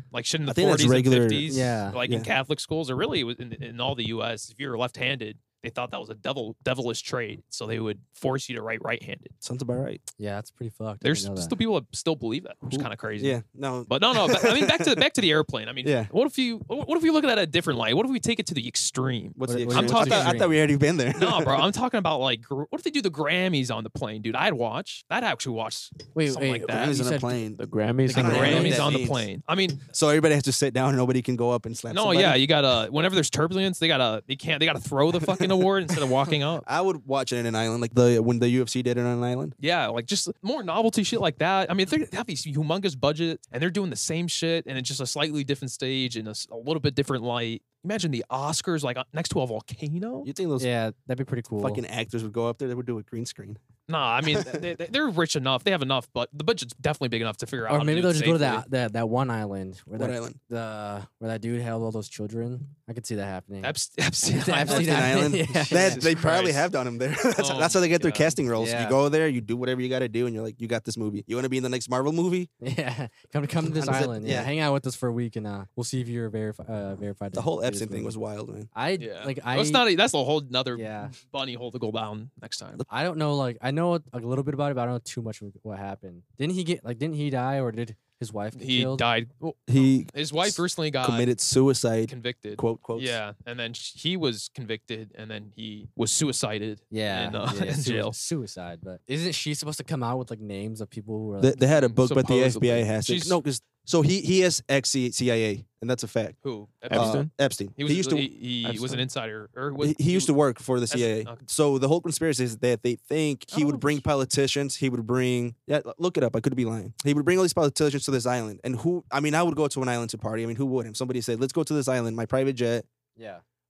like shouldn't I the think that's forties and regular- fifties, Yeah, like in yeah. Catholic schools or really in, in all the U.S., if you were left-handed, they thought that was a devil devilish trait, so they would force you to write right-handed. Sounds about right. yeah, that's pretty fucked. I There's didn't know still that. people that still believe that, which is Ooh, kind of crazy. Yeah. No. But no, no. ba- I mean, back to the back to the airplane. I mean, Yeah. what if you what what if we look at that a different light? What if we take it to the extreme? What's What- the? what- extreme? what's I thought, I extreme? thought we already been there. No, bro. I'm talking about like, gr- what if they do the Grammys on the plane, dude? I'd watch. I'd actually watch Wait, something wait, That like that. is You in a said- plane. the Grammys. I The don't and know what Grammys that on the means. plane. I mean, So everybody has to sit down. Nobody can go up and slap. no, somebody? yeah, you gotta. Whenever there's turbulence, they gotta. They can't. They gotta throw the fucking award instead of walking up. I would watch it in an island, like the when the UFC did it on an island. Yeah, like just more novelty shit like that. I mean, they have these humongous budget and they're doing the same shit and it's just a slightly different stage and a, s- a little bit different light. Imagine the Oscars like uh, next to a volcano. You think those yeah, that'd be pretty cool. fucking actors would go up there? They would do a green screen. Nah, I mean, they, they- they're rich enough. They have enough, but the budget's definitely big enough to figure out. or maybe how they'll to do just it go to safely. that, that that one island where What that island? the where that dude held all those children. I could see that happening. Epst- Epstein The Island. Epstein Island. Yeah. That Jesus they probably Christ. have done him there. that's, Oh that's how they my get their God. casting roles. Yeah. You go there, you do whatever you got to do, and you're like, you got this movie. You want to be in the next Marvel movie? yeah, come come to this How does it- island. yeah. yeah. hang out with us for a week, and uh, we'll see if you're verified. Uh, verified. The to whole do this Epson thing movie. was wild, man. I Yeah. like. I That's not. A, that's a whole another Yeah. bunny hole to go down next time. I don't know. Like I know a little bit about it, but I don't know too much of what happened. Didn't he get like? Didn't he die, or did his wife get He killed? died. Well, He his wife recently got Oh committed suicide. convicted. Quote quotes. Yeah, and then sh- he was convicted, and then he was suicided. Yeah, in, uh, yeah, in sui- jail. suicide. But isn't she supposed to come out with like names of people who are They, like, they had a book, but the Supposedly. FBI has it. She's- No, 'cause- so he he has ex CIA, and that's a fact. Who? Uh, Epstein? Epstein. he was. he used to He, he was Epstein? an insider, or was, he, he used to work for the That's- CIA. okay. So the whole conspiracy is that they think he Oh, would bring sh- politicians. He would bring yeah, l- look it up. I could be lying. He would bring all these politicians to this island. And who? I mean, I would go to an island to party. I mean, who wouldn't? If somebody said, "Let's go to this island, my private jet. yeah,